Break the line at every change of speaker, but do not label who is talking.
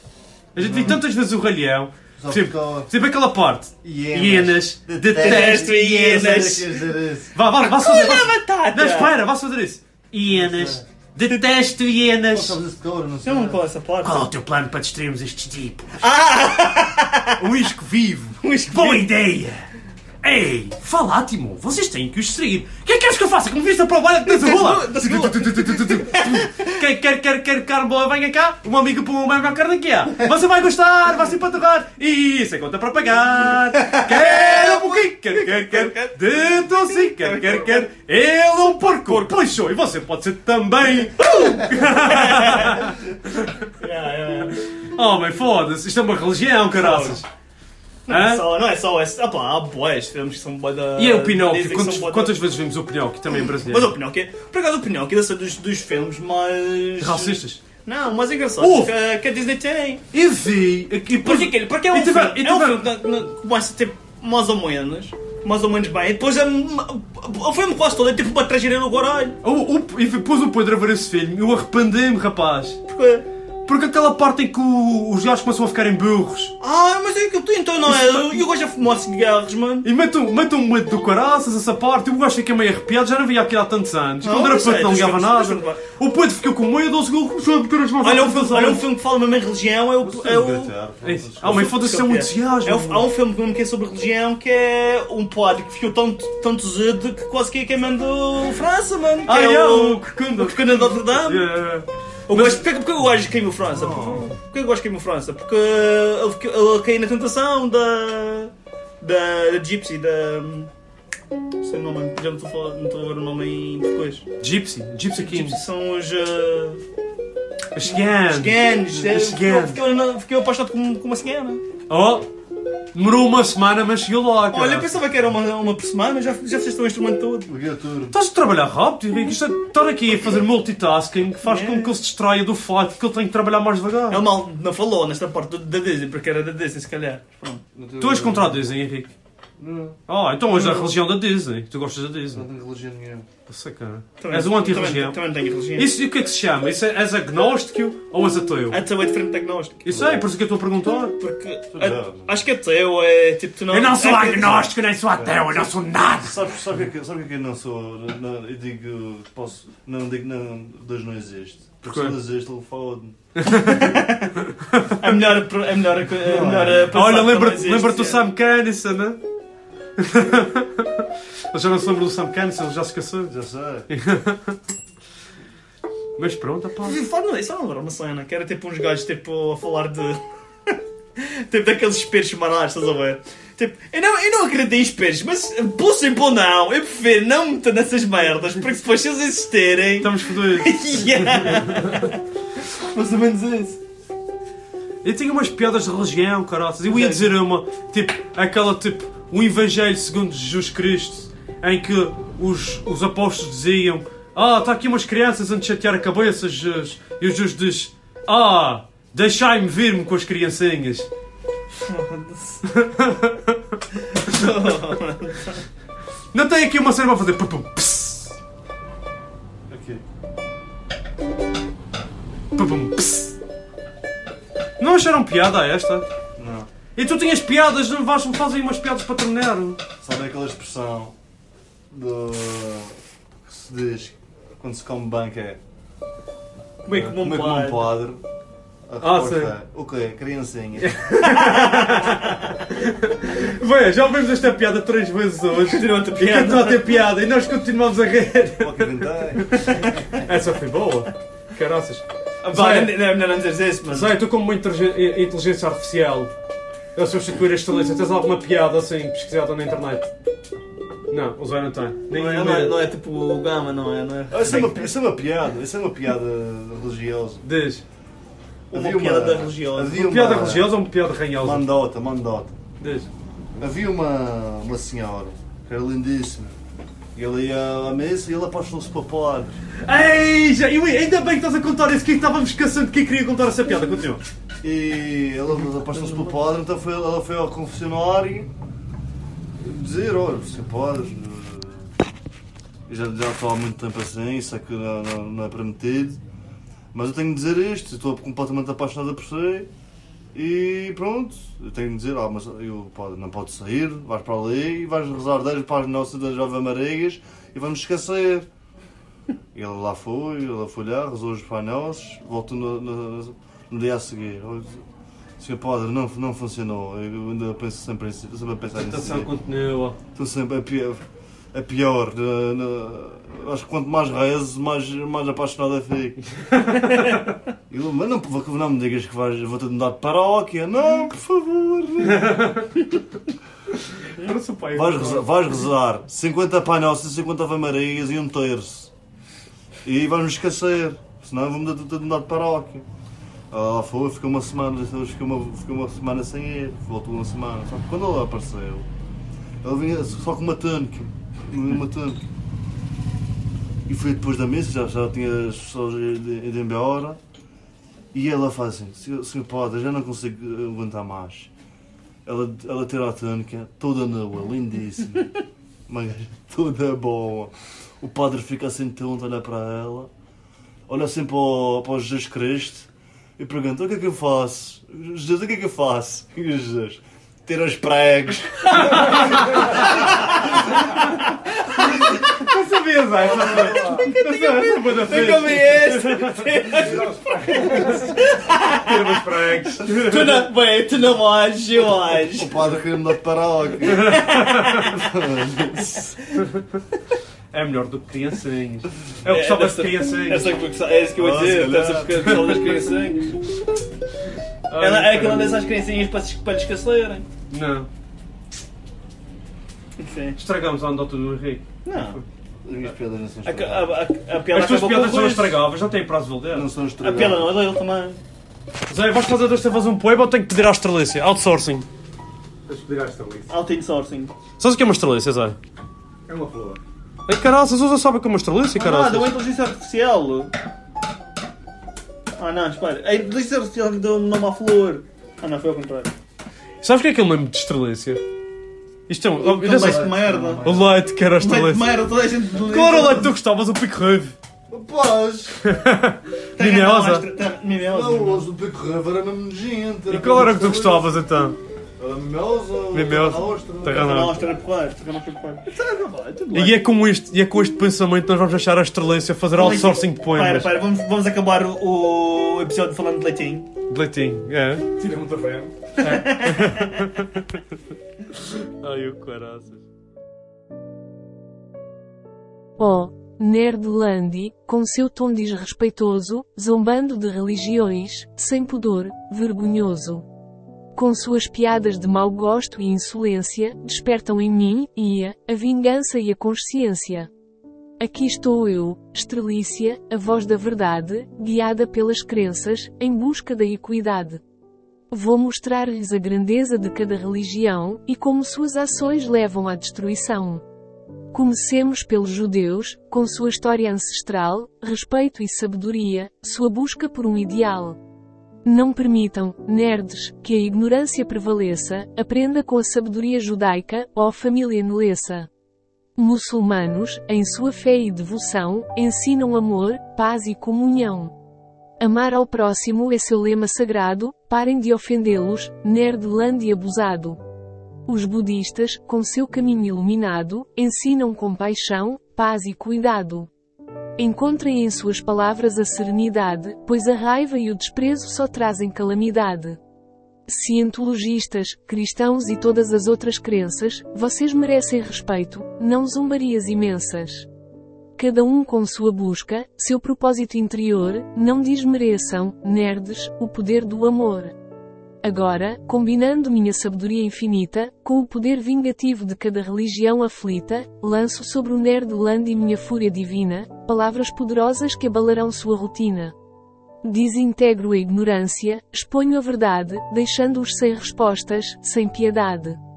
A gente viu tantas vezes o Rei Leão.
Só
Tipo,
ficou-
tipo aquela parte. Hienas.
Hienas.
Detesto
hienas.
hienas.
Vá, vá, vá fazer
Olha a
isso.
batata!
Não, espera, vá fazer isso. Hienas. Detesto hienas.
Sabes esse cor, não sei.
Eu não com essa parte.
Qual é o teu plano para destruirmos estes tipos?
Ah!
Um isco vivo!
Um isco
Boa
vivo.
ideia! Ei, fala Timo, vocês têm que os destruir. O que é que queres que eu faça? Como viste a provar da cebola?
Da cebola.
Quem quer, quer, quer carne boa, venha cá. Um Uma amiga põe uma mesma carne aqui. ó. Você vai gostar, vai se empaturrar. E sem conta para pagar. Quero um pouquinho, quer, quer, quer. Dentro assim, quer, quer, quer. Ele é um porco. Uh! Pois sou, e você pode ser também.
Yeah, yeah, yeah.
Oh, mãe, foda-se. Isto é uma religião, caraças.
Não é
Hã?
só, não é só esse. Ah, pá, há boés filmes que são boé da.
E é o Pinóquio.
Ah, dizem que
Quantos-
são bué da-
quantas vezes vimos o Pinóquio? Também
Mas
brasileiro.
o Pinóquio, é, por acaso o Pinóquio deve ser dos, dos filmes mais.
Racistas.
Não, mais engraçados
Uf!
que, que a Disney tem.
E vi aqui
Porque aquele, porque é um
E tiver-
filme,
e
é um
tiver-
filme que na- na- começa tipo mais ou menos, mais ou menos bem, e depois é. O filme quase todo é tipo uma tragédia no Guaralho.
O, o, e pôs o Pedro a ver esse filme. Eu arrependi-me, rapaz.
Porquê?
Porque aquela parte em que o- os gajos começam a ficarem burros
Ah, mas é que tu então não é. E o gajo é fumar cigarros, mano.
e metam, metam um medo do caraças essa parte. Eu acho que é meio arrepiado, já não via aquilo há tantos anos.
Não, é,
Quando era
não sei,
puto não
dos
ligava
filmes- dos
nada.
filmes-
O puto ficou com medo, ele seguiu, começou a meter as mãos
Olha
à
um, filme,
cabeça.
olha um filme que fala mesmo em religião, é o. É o
É isso. Ah, mãe, foda-se, isso é um entusiasmo.
É um- há um filme mesmo que é sobre religião que é um padre que ficou tanto, tanto zedo que quase que é ia queimando França, mano. Que
Ah,
é
é,
o.
o Cocunda.
O Cocunda de Notre Dame.
Yeah. Oh.
O gajo, porquê, porquê o gajo queimou França? Porquê porquê o gajo queimou França? Porque ele, fica- ele caiu na tentação da. da, da Gypsy, da. não sei o nome, já não estou a falar, não estou a ver o nome em português.
é, Gypsy, Gypsy King.
Gypsy são os. ah,
As Gans.
Ganes,
As Gans.
é, fiquei, fiquei apaixonado com, com uma cigana.
Oh, demorou uma semana, mas chegou lá, cara.
Olha, eu pensava que era uma, uma por semana, já, já fizeste um instrumento todo.
Estás a trabalhar rápido, Henrique. Isto é- Estar aqui a fazer multitasking faz com que ele se distraia do fato de que ele tem que trabalhar mais devagar.
Ele É mal não falou nesta parte do- da Disney, porque era da Disney, se calhar. Pronto.
Tu és contra a Disney, Henrique? Não. Ah, então és da religião da Disney. Tu gostas da Disney.
Não tenho religião nenhuma.
Nossa, cara.
Também-
és um anti-religião.
Também, também não tenho religião.
Isso, e o que é que se chama? Isso é, és agnóstico ou és ateu?
Antes eu é diferente de agnóstico.
Isso é, por isso que eu estou a perguntar.
Porque
já,
a- acho que ateu é tipo tu não.
Eu não sou
é que-
agnóstico, nem sou ateu, eu não sou nada.
Sabe, sabe, o que é que- sabe o que é que eu não sou? Não, eu digo, posso, não digo, não, Deus não existe. Porque se
Porquê?
não existe, ele fode-me.
É melhor. É melhor, é melhor é pensar
Olha,
que
lembra-te
também
lembra do
existe, é.
Sam Kennison, né? Ele já não se lembra do Sam Kennison, ele já se esqueceu.
Já sei.
Mas pronto, pá.
Fala- Isso não era uma cena, que era tipo uns gajos tipo, a falar de. tipo daqueles espelhos marais, estás a ver? Tipo, eu não, eu não acredito em espelhos, mas por sempre ou não, eu prefiro não me meter nessas merdas, porque depois se eles existirem.
Estamos fodidos.
Yeah. Mais ou menos isso.
Eu tinha umas piadas de religião, caroças. Eu ia dizer uma, tipo, aquela tipo, o Evangelho segundo Jesus Cristo, em que os, os apóstolos diziam: Ah, está aqui umas crianças antes de chatear a cabeça, Jesus. E o Jesus diz: Ah, deixai-me vir-me com as criancinhas. Não tem aqui uma cena para fazer. Pum, pum, pss,
Aqui.
pum, pum, pss. Não acharam piada a esta?
Não.
E tu tinhas piadas, não vais fazem umas piadas para treinar.
Sabe aquela expressão do. que se diz quando se come bem que é.
Como é que
Como é
um
que não
pai.
pode? A
Ah,
resposta é. O quê? Criancinha.
Bem, já ouvimos esta piada três vezes hoje.
Continua outra piada.
Continua a ter piada e nós continuamos a rir.
Pô, que ventei.
Essa foi boa. Caraças.
Vai, não é melhor não dizeres isso, mas.
Zé, tu como uma interge- i- inteligência artificial a substituir a excelência, tens alguma piada assim pesquisada na internet? Não, o Zé não tem. Nem um
Não é, não é- não é tipo o Gama, não é? Não é
Ah, Isso é, uma, isso é uma piada, isso é uma piada religiosa.
Diz.
uma
Havia
piada religiosa.
havia
Piada religiosa ou uma piada ranhosa?
Mandota, mandota.
Diz.
Havia uma, uma senhora que era lindíssima. E ele ia à missa e ele apaixonou-se para o padre.
Ei, já, eu- ainda bem que estás a contar isso, que estávamos esquecendo que eu queria contar essa piada. Continua.
E ele apaixonou-se para o padre, então foi, ela foi ao confessionário dizer: Olha, você padre, eh, eu já, já estou há muito tempo assim, isso é que não, não- não é permitido. Mas eu tenho de dizer isto: estou completamente apaixonada por você. E pronto, eu tenho de dizer: Ah, mas eu, padre, não pode sair, vais para ali e vais rezar 10 Pais Nossas das Ave Marias e vamos esquecer. Ele lá foi, ela foi lá, rezou os Pai Nossos, voltou no, no- no dia a seguir. Olha, Senhor Padre, não, não funcionou. Eu ainda penso sempre, em- sempre a pensar nisso.
Atenção, continua.
Estou sempre a pior. A pior. na- na- acho que quanto mais rezo, mais, mais apaixonada fico. Eu, mas não, não me digas que vais, vou-te mudar de paróquia. Não, por favor. Vais rezar, vais rezar 50 Pai Nosso, 50 Ave Marias e um terço. E vais-me esquecer. Senão eu vou-me dar- dar- dar de paróquia. Ah, foi, ficou uma semana, ficou uma, ficou uma semana sem ele, voltou uma semana. Só que quando ele apareceu, ele vinha só com uma túnica, uma túnica. E foi depois da mesa, já, já tinha as pessoas ido ido embora. E ela faz assim, "Senhor- senhor padre, já não consigo eh, aguentar mais. Ela, ela tira a túnica, toda nua, lindíssima. Uma gaja toda boa. O padre fica assim tonto, olha para ela, olha assim para o, para o Jesus Cristo e pergunta, o que é que eu faço? Jesus, o que é que eu faço? E o Jesus, tira os pregos.
Não sabias essa? Não sabias essa? Nunca vi
Termos pranks.
Tu não, bem, tu não moges, eu acho.
O padre queria mudar de paróquia.
É melhor do que criancinhas. É o que sobra de criancinhas.
Essa que eu- é isso que eu ia
Ah,
dizer,
se
deve
calhar.
ser porque só das criancinhas. Ela é aquela dessas criancinhas para, se- para lhes caçarem.
é-
Não.
Sim.
Estragamos a andota do Henrique.
Não.
As minhas piadas não são
A, a,
estragadas.
a, a piada
As tuas
acabou
piadas
com
são
isso.
estragáveis, não têm prazo de
Não
validez.
são
A
estragadas.
piada não, é dele também.
Zé, vais fazer desta vez um poema ou tenho que pedir à Australícia? Outsourcing.
Tens que pedir à Estrelita.
Alto sourcing.
Sabes o que é uma Australícia, Zé?
É uma flor.
Ei, caraças, usa sabe o que é uma Australícia,
Ah, nada, é uma
caraças?
inteligência artificial. Ah não, espera. A inteligência artificial que deu o nome à flor. Ah não, foi ao contrário.
Sabes o que é que eu lembro de Australícia? Isto é um...
Então
Aquele
não sei-
leite de merda.
O leite que era
O leite de
Australícia.
merda, toda a gente...
Qual era o leite que tu gostavas? O Pico Rave.
Rapaz,
Mimiosa.
não,
Mimiosa.
o do Pico River era mesmo gente.
E qual era que tu gostavas, então?
Era mimosa.
Mimosa. Tem
ostra.
razão.
Não, estou a porrar, estou a porrar.
E é com este, e é com este pensamento que nós vamos deixar a Australícia fazer outsourcing de
Para,
poemas.
para, vamos, vamos acabar o, o episódio falando de leitinho.
De leitinho, é.
Tira-me o taverno.
Ai, o caraças.
Oh, Nerdlandi, com seu tom desrespeitoso, zombando de religiões, sem pudor, vergonhoso. Com suas piadas de mau gosto e insolência, despertam em mim, ia, a vingança e a consciência. Aqui estou eu, estrelícia, a voz da verdade, guiada pelas crenças, em busca da equidade. Vou mostrar-lhes a grandeza de cada religião, e como suas ações levam à destruição. Comecemos pelos judeus, com sua história ancestral, respeito e sabedoria, sua busca por um ideal. Não permitam, nerds, que a ignorância prevaleça, aprenda com a sabedoria judaica, ó família noleça. Muçulmanos, em sua fé e devoção, ensinam amor, paz e comunhão. Amar ao próximo é seu lema sagrado, parem de ofendê-los, nerdland e abusado. Os budistas, com seu caminho iluminado, ensinam compaixão, paz e cuidado. Encontrem em suas palavras a serenidade, pois a raiva e o desprezo só trazem calamidade. Cientologistas, cristãos e todas as outras crenças, vocês merecem respeito, não zombarias imensas. Cada um com sua busca, seu propósito interior, não desmereçam, nerds, o poder do amor. Agora, combinando minha sabedoria infinita, com o poder vingativo de cada religião aflita, lanço sobre o Nerdland e minha fúria divina, palavras poderosas que abalarão sua rotina. Desintegro a ignorância, exponho a verdade, deixando-os sem respostas, sem piedade.